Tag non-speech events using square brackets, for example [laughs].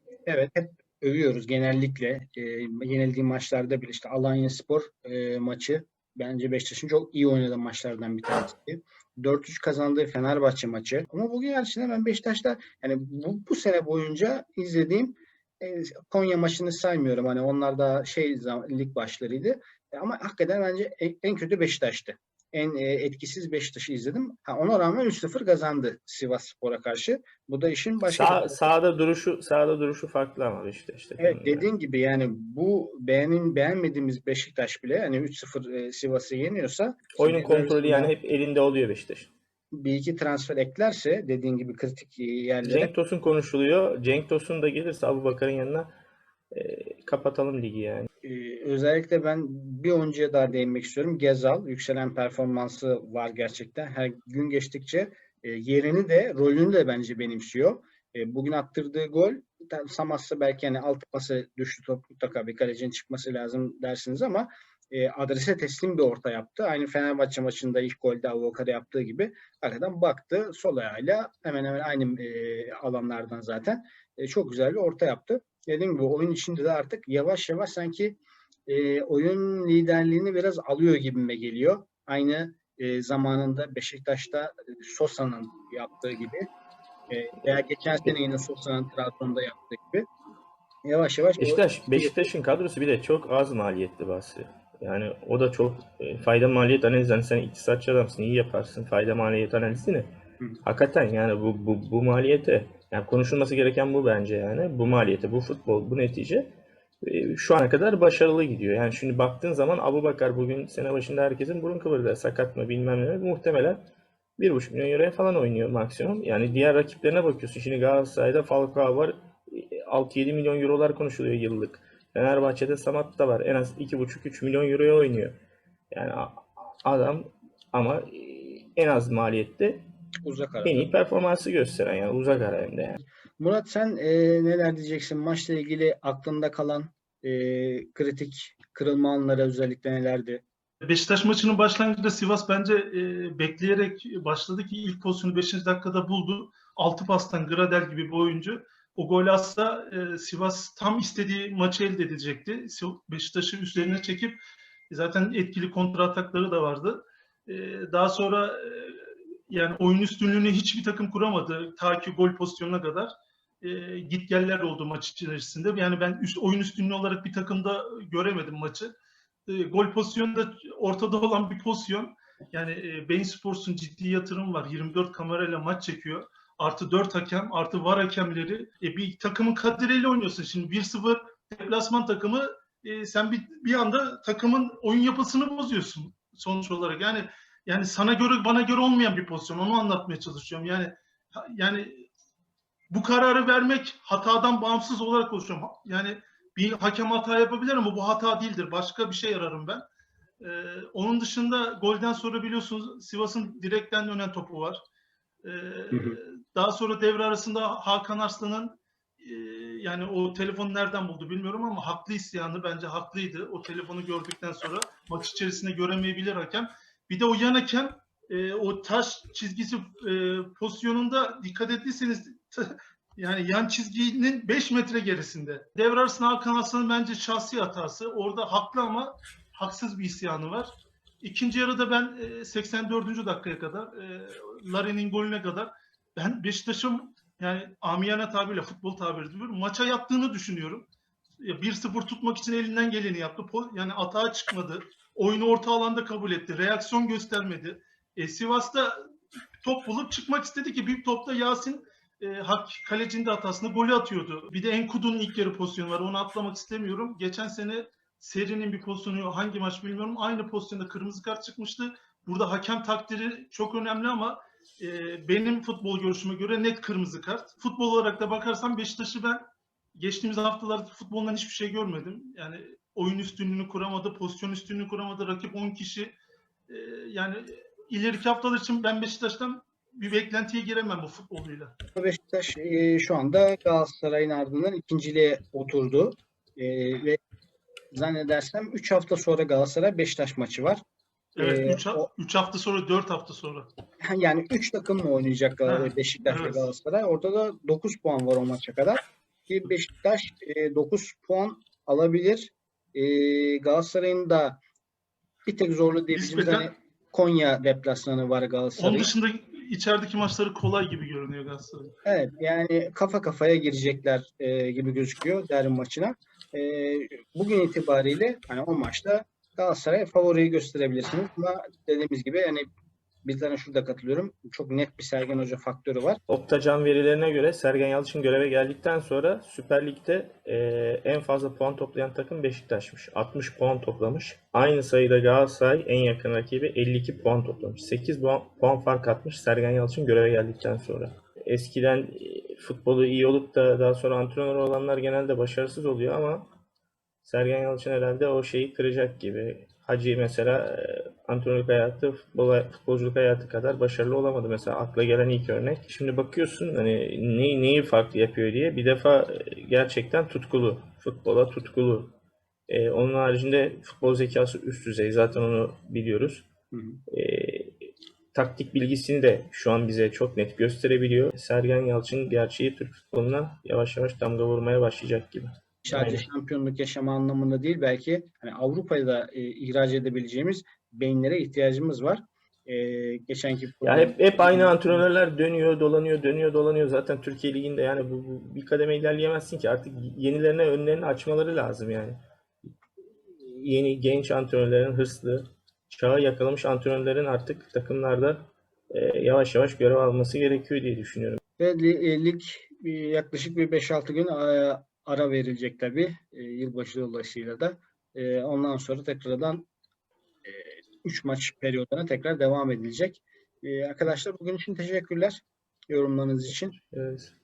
evet hep övüyoruz genellikle. Ee, yenildiği maçlarda bile işte Alanya Spor e, maçı bence Beşiktaş'ın çok iyi oynadığı maçlardan bir tanesi. 4-3 kazandığı Fenerbahçe maçı. Ama bugün gerçekten ben Beşiktaş'ta yani bu, bu sene boyunca izlediğim e, Konya maçını saymıyorum. Hani onlar da şey lig başlarıydı. E, ama hakikaten bence en, en kötü Beşiktaş'tı. En e, etkisiz Beşiktaş'ı izledim. Ha, ona rağmen 3-0 kazandı Sivas Spor'a karşı. Bu da işin başka Sağ, sağda duruşu sağda duruşu farklı ama Beşiktaş'ta. Evet dediğin gibi yani bu beğenin beğenmediğimiz Beşiktaş bile hani 3-0 e, Sivas'ı yeniyorsa Oyunun kontrolü yani hep elinde oluyor Beşiktaş. bir iki transfer eklerse dediğin gibi kritik yerlere Cenk Tosun konuşuluyor. Cenk Tosun da gelirse Abubakar'ın yanına e, kapatalım ligi yani. Ee, özellikle ben bir oyuncuya daha değinmek istiyorum. Gezal yükselen performansı var gerçekten. Her gün geçtikçe e, yerini de rolünü de bence benimsiyor. E, bugün attırdığı gol tam Samas'ta belki yani alt pası düştü top mutlaka bir kalecinin çıkması lazım dersiniz ama e, adrese teslim bir orta yaptı. Aynı Fenerbahçe maçında ilk golde Avoka'da yaptığı gibi arkadan baktı sol ayağıyla hemen hemen aynı e, alanlardan zaten e, çok güzel bir orta yaptı. Dediğim gibi oyun içinde de artık yavaş yavaş sanki e, oyun liderliğini biraz alıyor gibime geliyor. Aynı e, zamanında Beşiktaş'ta e, Sosa'nın yaptığı gibi e, veya geçen sene yine Sosa'nın Trabzon'da yaptığı gibi yavaş yavaş Beşiktaş Beşiktaş'ın kadrosu bir de çok az maliyetli bahsi. Yani o da çok e, fayda maliyet analizi. Hani sen iktisatçı adamsın, iyi yaparsın fayda maliyet analizini. Hı. Hakikaten yani bu, bu, bu maliyete yani konuşulması gereken bu bence yani. Bu maliyete, bu futbol, bu netice e, şu ana kadar başarılı gidiyor. Yani şimdi baktığın zaman Abubakar bugün sene başında herkesin burun kıvırdı. Sakat mı bilmem ne. Muhtemelen 1,5 milyon euroya falan oynuyor maksimum. Yani diğer rakiplerine bakıyorsun. Şimdi Galatasaray'da Falcao var. 6-7 milyon eurolar konuşuluyor yıllık. Fenerbahçe'de Samat da var. En az 2,5-3 milyon euroya oynuyor. Yani adam ama e, en az maliyette Uzak ara. en iyi performansı gösteren yani uzak ara hem de yani. Murat sen e, neler diyeceksin? Maçla ilgili aklında kalan e, kritik kırılma anları özellikle nelerdi? Beşiktaş maçının başlangıcında Sivas bence e, bekleyerek başladı ki ilk pozisyonu 5. dakikada buldu. Altı pastan Gradel gibi bir oyuncu. O gol atsa e, Sivas tam istediği maçı elde edecekti. Beşiktaş'ı üstlerine çekip zaten etkili kontra atakları da vardı. E, daha sonra e, yani oyun üstünlüğünü hiçbir takım kuramadı ta ki gol pozisyonuna kadar. E, gitgeller oldu maç içerisinde. Yani ben üst, oyun üstünlüğü olarak bir takımda göremedim maçı e, gol pozisyonunda ortada olan bir pozisyon. Yani e, Bein Sports'un ciddi yatırım var. 24 kamerayla maç çekiyor. Artı 4 hakem, artı var hakemleri. E, bir takımın kaderiyle oynuyorsun. Şimdi 1-0 deplasman takımı e, sen bir, bir anda takımın oyun yapısını bozuyorsun sonuç olarak. Yani yani sana göre bana göre olmayan bir pozisyon. Onu anlatmaya çalışıyorum. Yani yani bu kararı vermek hatadan bağımsız olarak konuşuyorum. Yani bir hakem hata yapabilir ama bu hata değildir. Başka bir şey ararım ben. Ee, onun dışında golden sonra biliyorsunuz Sivas'ın direkten dönen topu var. Ee, hı. Daha sonra devre arasında Hakan Arslan'ın e, yani o telefonu nereden buldu bilmiyorum ama haklı isyanı bence haklıydı. O telefonu gördükten sonra maç içerisinde göremeyebilir hakem. Bir de o yan hakem e, o taş çizgisi e, pozisyonunda dikkat ettiyseniz [laughs] yani yan çizginin 5 metre gerisinde. Devre arasında Hakan Aslan'ın bence şahsi hatası. Orada haklı ama haksız bir isyanı var. İkinci yarıda ben e, 84. dakikaya kadar e, Larin'in golüne kadar ben Beşiktaş'ın yani amiyane tabirle futbol tabiri diyorum maça yattığını düşünüyorum. Ya 1-0 tutmak için elinden geleni yaptı. Yani atağa çıkmadı. Oyunu orta alanda kabul etti. Reaksiyon göstermedi. E, Sivas'ta top bulup çıkmak istedi ki büyük topta Yasin e, hak kalecinin de hatasında golü atıyordu. Bir de Enkudu'nun ilk yarı pozisyonu var. Onu atlamak istemiyorum. Geçen sene serinin bir pozisyonu hangi maç bilmiyorum. Aynı pozisyonda kırmızı kart çıkmıştı. Burada hakem takdiri çok önemli ama e, benim futbol görüşüme göre net kırmızı kart. Futbol olarak da bakarsam Beşiktaş'ı ben geçtiğimiz haftalarda futboldan hiçbir şey görmedim. Yani oyun üstünlüğünü kuramadı, pozisyon üstünlüğünü kuramadı. Rakip 10 kişi. E, yani ileriki haftalar için ben Beşiktaş'tan bir beklentiye giremem bu futboluyla. Beşiktaş e, şu anda Galatasaray'ın ardından ikinciliğe oturdu. E, ve zannedersem 3 hafta sonra Galatasaray Beşiktaş maçı var. Evet, Ee, 3 o- hafta sonra 4 hafta sonra. [laughs] Yani 3 takım mı oynayacak Gal- Evet, Beşiktaş ve evet. Galatasaray? Orada da 9 puan var o maça kadar. Ki Beşiktaş e, 9 puan alabilir. E, Galatasaray'ın da bir tek zorlu diyebileceğimiz hani Konya deplasmanı var Onun Galatasaray'ın. dışında içerideki maçları kolay gibi görünüyor Galatasaray. Evet yani kafa kafaya girecekler e, gibi gözüküyor derbi maçına. E, bugün itibariyle hani o maçta Galatasaray favoriyi gösterebilirsiniz ama dediğimiz gibi yani bizlere şurada katılıyorum. Çok net bir Sergen Hoca faktörü var. Optacan verilerine göre Sergen Yalçın göreve geldikten sonra Süper Lig'de e, en fazla puan toplayan takım Beşiktaş'mış. 60 puan toplamış. Aynı sayıda Galatasaray en yakın rakibi 52 puan toplamış. 8 puan, puan fark atmış Sergen Yalçın göreve geldikten sonra. Eskiden e, futbolu iyi olup da daha sonra antrenör olanlar genelde başarısız oluyor ama Sergen Yalçın herhalde o şeyi kıracak gibi. Hacı mesela e, antrenörlük hayatı futbol, futbolculuk hayatı kadar başarılı olamadı. Mesela akla gelen ilk örnek. Şimdi bakıyorsun hani neyi, neyi farklı yapıyor diye. Bir defa e, gerçekten tutkulu. Futbola tutkulu. E, onun haricinde futbol zekası üst düzey. Zaten onu biliyoruz. Hı hı. E, taktik bilgisini de şu an bize çok net gösterebiliyor. Sergen Yalçın gerçeği Türk futboluna yavaş yavaş damga vurmaya başlayacak gibi. Sadece Aynen. şampiyonluk yaşama anlamında değil belki hani Avrupa'ya da e, ihraç edebileceğimiz beyinlere ihtiyacımız var. E, geçenki Ya hep hep aynı antrenörler dönüyor, dolanıyor, dönüyor, dolanıyor. Zaten Türkiye Ligi'nde yani bu, bu bir kademe ilerleyemezsin ki. Artık yenilerine önlerini açmaları lazım yani. Yeni genç antrenörlerin hırslı, çağı yakalamış antrenörlerin artık takımlarda e, yavaş yavaş görev alması gerekiyor diye düşünüyorum. Ve e, lig bir- yaklaşık bir 5-6 gün e, ara verilecek tabii. E, Yılbaşı dolayısıyla da. E, Ondan sonra tekrardan 3 maç periyoduna tekrar devam edilecek. E, Arkadaşlar bugün için teşekkürler yorumlarınız için. Evet.